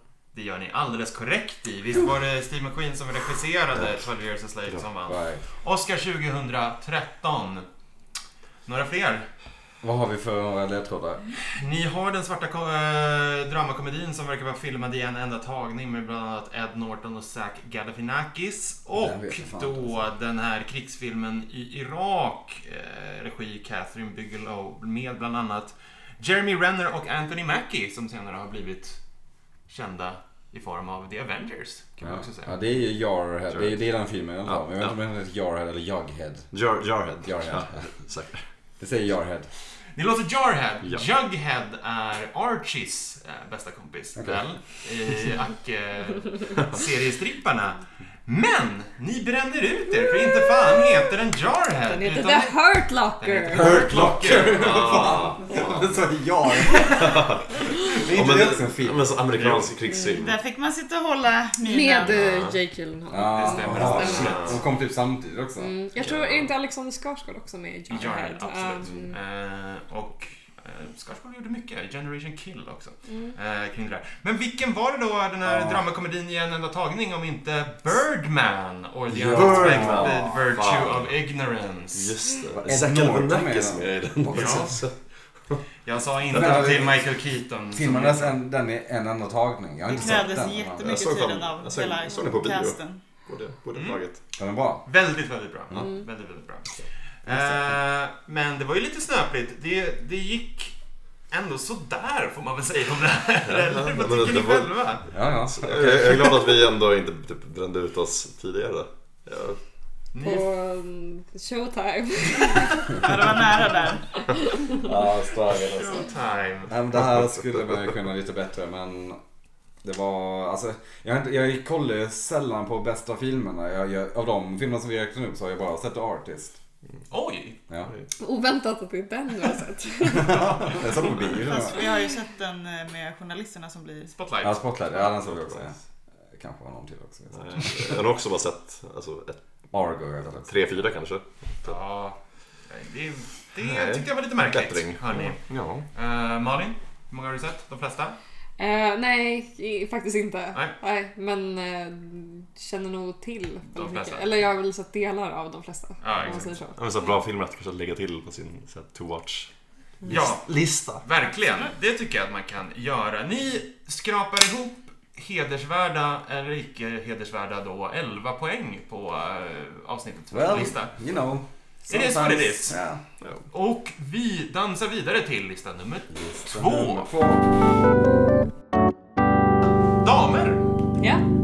Det gör ni alldeles korrekt i. Visst var det Steve McQueen som regisserade 12 years a slave som vann? Right. Oscar 2013. Några fler? Vad har vi för några ledtrådar? Ni har den svarta ko- eh, dramakomedin som verkar vara filmad i en enda tagning med bland annat Ed Norton och Zach Galifianakis. Och Den vet jag fan alltså. då den här krigsfilmen i Irak, eh, regi Catherine Bigelow med bland annat Jeremy Renner och Anthony Mackie som senare har blivit kända i form av The Avengers. Kan man Ja. också säga. ja, det är ju Jarhead. Det är, det är den filmen jag Ja, ja, Men jag vet ja. inte om den heter Jarhead eller Jughead. Jar, Jarhead. Jarhead. Ja, säkert. Det säger Jarhead. Ni låter Jarhead. Ja. Jughead är Archies eh, bästa kompis, Okej. väl? I Ack-seriestripparna. Men ni bränner ut er, för inte fan heter den Jarhead. Den heter utan The Hurt den heter Locker. Hurt Locker. Ja. Det sa Jarhead. Det är Ja, inte det men, också en det- ja, film? men så amerikansk Mm, krigsfilm. Där fick man sitta och hålla minen. Med eh, Jake Gyllenhaal. Ja, Det stämmer, ja, det stämmer. shit. De kom typ samtidigt också. Mm. Jag tror, är inte Alexander Skarsgård också med i I Jarhead, Jarhead? absolut. Um, Eh, och eh, Skarsgård gjorde mycket, Generation Kill också, Mm. eh, kring det där. Men vilken var det då, den här Ja. dramakomedin i en enda tagning, om inte Birdman? Or the Ja. unexpected Birdman. virtue Fan. of ignorance. Just Vad det. är Zac Norton Galifianakis med med i den. Ja. Jag sa inte Den här- till Michael Keaton. som- Filmades en, den i en enda tagning. Jag har Det inte sett den. krävdes men Jag jättemycket såg tid fan- av jag såg- hela jag såg den på bio. casten. Både, både Mm. laget. Den är bra. Väldigt, väldigt bra. Väldigt, väldigt bra. Eh, men det var ju lite snöpligt. Det, det gick ändå sådär får man väl säga om det här. Eller vad men tycker det ni var- själva? Ja, ja. Jag, jag är glad att vi ändå inte typ, brände ut oss tidigare. Ja. Ni, på Mm. um, Showtime. Ja, det var nära där. Ja, stagen alltså. showtime. Nej, men det här skulle man kunna lite bättre men det var, alltså, jag, har inte- jag kollar ju sällan på bästa filmerna. Jag, jag, av de filmerna som vi räknade upp så har jag bara sett The Artist. Oj! Ja. Oväntat att det är den du har sett. Den såg på bio. Fast vi har ju sett den eh, med journalisterna som blir... Spotlight. Ja, Spotlight. Ja, den såg vi också. Ja. Kanske var någon till också. Jag har också bara sett alltså, ett, Argo har jag sett också. tre, fyra kanske. Ja, det, det Nej. tyckte jag var lite märkligt. Bättring. Hörni. Ja. Eh, Malin, hur många har du sett? De flesta? Eh, nej, i- faktiskt inte. Nej. men eh, känner nog till väldigt mycket. flesta. Eller jag har väl sett delar av de flesta. Ja, om man exakt. säger så. Ja, men så här bra filmer att kanske lägga till på sin så här, to watch Ja, lista. Verkligen, det tycker jag att man kan göra. Ni skrapar ihop hedersvärda eller icke hedersvärda då 11 poäng på eh, avsnittets Well, lista. you know. It is what it is. Ja. Och vi dansar vidare till lista nummer Nummer två. Två. Damer, Ja,